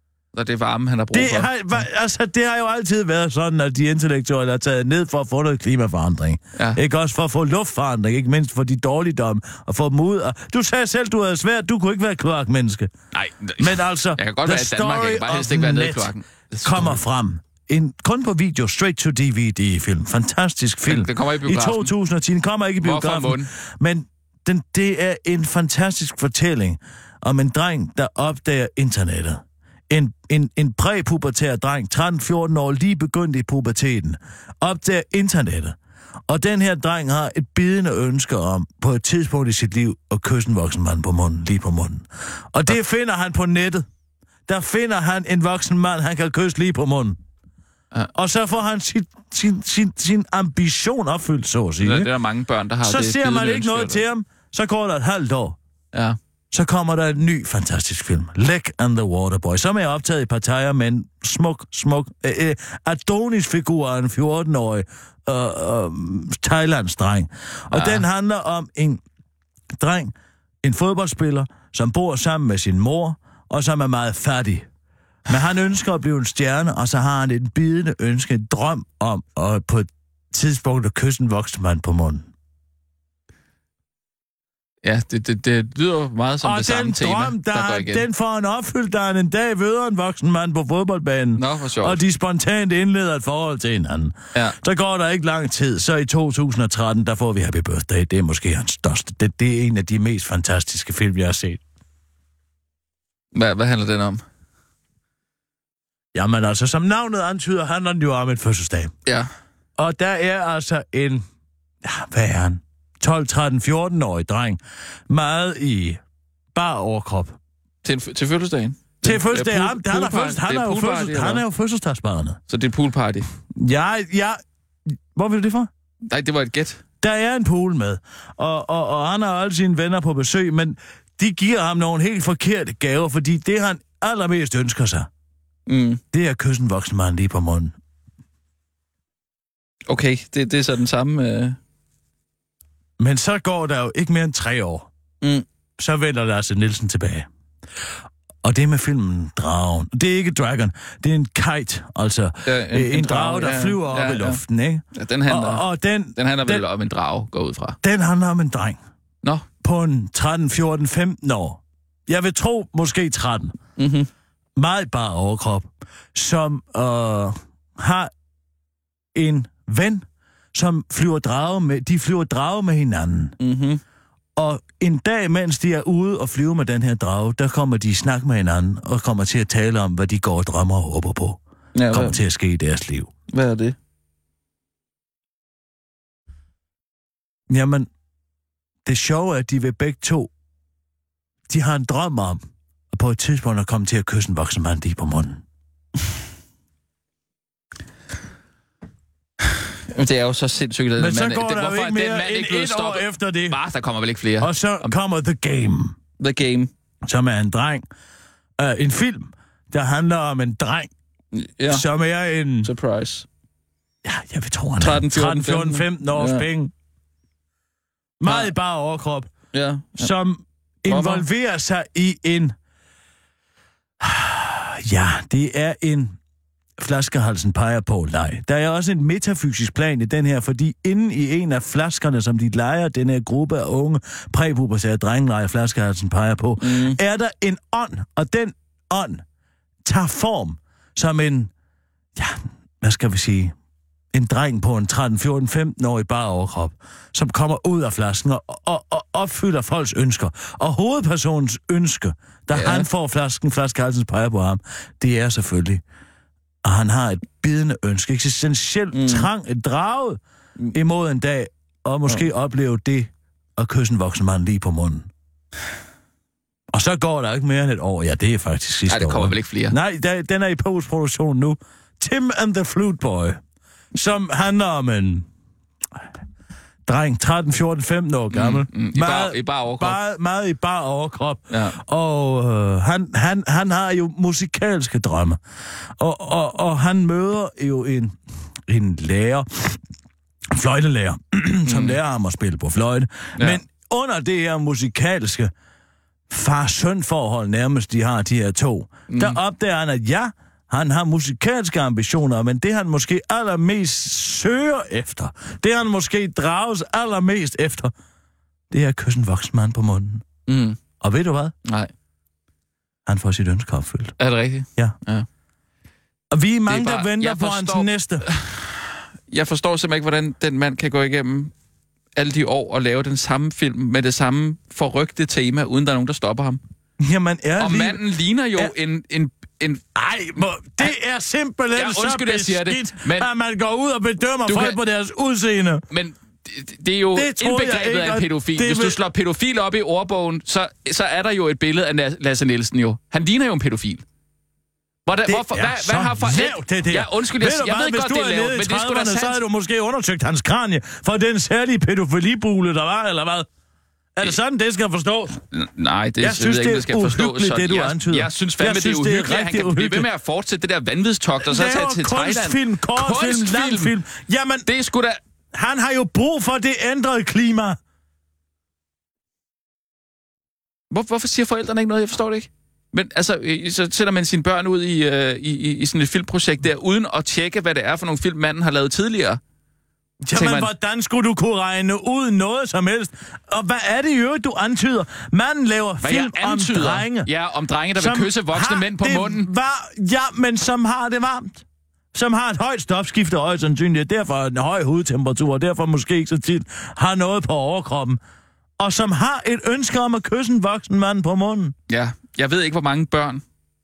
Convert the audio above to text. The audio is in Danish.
Og det er varme, han har brug Det for. har, hva- altså, det har jo altid været sådan, at de intellektuelle er taget ned for at få noget klimaforandring. Ja. Ikke også for at få luftforandring, ikke mindst for de dårligdomme, og få dem ud. Og du sagde selv, du havde svært, du kunne ikke være kloak menneske. Nej, Men altså, jeg kan godt The være i Danmark, jeg kan bare Story helst of ikke være nede i Net kloakken. The Story- kommer frem. En, kun på video, straight to DVD film. Fantastisk film. Den- den kommer i I biografen. 2010, den kommer ikke i Hvorfor biografen. mon? Men den, det er en fantastisk fortælling om en dreng, der opdager internettet. En, en, en præpubertær dreng, 13-14 år, lige begyndt i puberteten, opdager internettet. Og den her dreng har et bidende ønske om, på et tidspunkt i sit liv, at kysse en voksen mand på munden, lige på munden. Og det finder han på nettet. Der finder han en voksen mand, han kan kysse lige på munden. Og så får han sin, sin, sin, sin ambition opfyldt, så at sige. Det er ikke? der mange børn, der har så det. ser man bidende ikke noget ønske, til ham. Så går der et halvt år. eller- Ja. Så kommer der en ny fantastisk film. Leck and the Waterboy, som er optaget i Pattaya, men smuk, smuk. Øh, øh, Adonis-figur af en 14-årig øh, øh, Thailands-dreng. Og ja. den handler om en dreng, en fodboldspiller, som bor sammen med sin mor, og som er meget fattig. Men han ønsker at blive en stjerne, og så har han et bidende ønske, en drøm om at på et tidspunkt at kysse en voksen mand på munden. Ja, det, det, det lyder jo meget som og det samme den drøm, tema, der, går der, igen. den får han opfyldt, da han en dag møder en voksen mand på fodboldbanen. Nå, hvor sjovt. og de spontant indleder et forhold til hinanden. Ja. Så går der ikke lang tid, så i 2013, der får vi Happy Birthday. Det er måske hans største. Det, det er en af de mest fantastiske film, jeg har set. Hvad, hvad handler den om? Jamen altså, som navnet antyder, handler den jo om et fødselsdag. Ja. Og der er altså en, ja, hvad er han? 12, 13, 14-årig dreng. Meget i bare overkrop. Til, en f- til fødselsdagen? Til fødselsdag, pool- han, han, er, poolparty- fødselsdag, han, det er er, jo poolparty, fødselsdag, eller han er hvad? jo fødselsdagsbarnet. Så det er poolparty? Jeg, jeg, hvor vil du det fra? Nej, det var et gæt. Der er en pool med, og, og, og han har alle sine venner på besøg, men de giver ham nogle helt forkerte gaver, fordi det, han allermest ønsker sig, Mm. det er at kysse en voksen mand lige på munden. Okay, det, det er så den samme... Øh... Men så går der jo ikke mere end tre år. Mm. Så vender Lars Nielsen tilbage. Og det er med filmen Dragen. Det er ikke Dragon, det er en kite, altså Ja, en, en, en drage, der ja, flyver op ja, i luften, ikke? Ja, den handler, Og, og den, den handler vel den- om en drage, går ud fra. den handler om en dreng Nå, på en 13, 14, 15 år. Jeg vil tro, måske 13. mhm. meget bare overkrop, som øh, har en ven, som flyver drage med, de flyver drage med hinanden. Mhm. Og en dag, mens de er ude og flyve med den her drage, der kommer de i snak med hinanden og kommer til at tale om, hvad de går og drømmer og håber på. Ja, Kommer hvad, til at ske i deres liv. hvad er det? Jamen, det sjove er, at de ved begge to, de har en drøm om, at på et tidspunkt at komme til at kysse en voksen mand lige på munden. Jamen, Det er jo så sindssygt. at Men den så mand- går den, der jo hvorfor er ikke den mere mand end ikke blevet et år stoppet? efter det. Bare, der kommer vel ikke flere. Og så kommer The Game. The Game. som er en dreng. Øh, en film, der handler om en dreng, Ja, ja. som er en... Surprise. Ja, jeg vil tro, han 13, 13, 14, 13 14, 15 års Ja. ja. penge. Meget Ja. ja. bare overkrop, Ja. ja. som Drømmer. involverer sig i en... Ja, det er en flaskehalsen peger på leg. Der er også en metafysisk plan i den her, fordi inden i en af flaskerne, som de leger, den her gruppe af unge præpubertære drenge leger flaskehalsen peger på, Mm. er der en ånd, og den ånd tager form som en, ja, hvad skal vi sige, en dreng på en 13, 14, 15-årig bare overkrop, som kommer ud af flasken og, og, og opfylder folks ønsker. Og hovedpersonens ønske, da Ja. ja. han får flasken, flaskehalsens peger på ham, det er selvfølgelig, og han har et bidende ønske, eksistentielt Mm. mm. trang, et drage imod en dag, og måske mm. opleve det at kysse en voksen mand lige på munden. Og så går der ikke mere end et år. Ja, det er faktisk sidste Nej, der år. kommer vel ikke flere. Nej, der, den er i postproduktion nu. Tim and the Flute Boy, som handler om en dreng, 13, 14, 15 år gammel. Mm, mm. I bare- i bare overkrop. Meget, meget i bare overkrop. Ja. Og øh, han, han, han har jo musikalske drømme. Og, og, og han møder jo en, en lærer, en fløjtelærer, som lærer ham at spille på fløjte. Ja. Mm. Ja. Men under det her musikalske far-søn-forhold nærmest, de har, de her to, mm. der opdager han, at ja, han har musikalske ambitioner, men det han måske allermest søger efter, det han måske drages allermest efter, det er at kysse en voksen mand på munden. Mm. Og ved du hvad? Nej. Han får sit ønske opfyldt. Er det rigtigt? Og vi er mange, Det er bare, bare- der venter jeg på hans forstår- næste. Jeg forstår simpelthen ikke, hvordan den mand kan gå igennem alle de år og lave den samme film med det samme forrygte tema, uden der er nogen, der stopper ham. Jamen, er Og lige... manden ligner jo Ja. en, en, en Ej, må... det er simpelthen Ja, undskyld, så jeg siger det, beskidt, men- at man går ud og bedømmer Du folk kan- kan... på deres udseende. Men det, det er jo Det det troede jeg indbegrebet ikke, af en og pædofil. det Hvis du vil- slår pædofil op i ordbogen, så, så er der jo et billede af Na- Lasse Nielsen jo. Han ligner jo en pædofil. Hvordan, Det hvorfor, er hvad, så hvad har for... lavt, det der. Ja, undskyld, jeg, du jeg hvad, ved godt, hvis det er du lavt, men det skulle da sandt. så havde sandt. du måske undersøgt hans kranje for den særlige pædofilibule, der var, eller hvad? Er det sådan, det skal forstås? N- Nej, det Jeg jeg synes, synes, jeg ved ikke, det det er skal forstå. uhyggeligt, det du jeg, antyder. Jeg synes fandme, Jeg synes, det er det er uhyggeligt, at han rigtig kan blive ved med uhyggeligt. at fortsætte det der vanvidstogt, og så tage Laver til Thailand. kunstfilm, kortfilm, langfilm. Jamen, Det er sgu da... han har jo brug for det ændrede klima. Hvor, hvorfor siger forældrene ikke noget? Jeg forstår det ikke. Men altså, øh, så sender man sine børn ud i, øh, i, i, i sådan et filmprojekt der, uden at tjekke, hvad det er for nogle film, manden har lavet tidligere. Jamen, tænker man... man- hvordan skulle du kunne regne ud noget som helst? Og hvad er det i øvrigt, du antyder? Manden laver Hvad film jeg antyder, om drenge. Ja, om drenge, der vil kysse voksne har mænd på det munden. Var, ja, men som har det varmt. Som har et højt stofskifte højst sandsynligt, derfor en høj hudtemperatur, og derfor måske ikke så tit har noget på overkroppen. Og som har et ønske om at kysse en voksen mand på munden. Ja, jeg ved ikke, hvor mange børn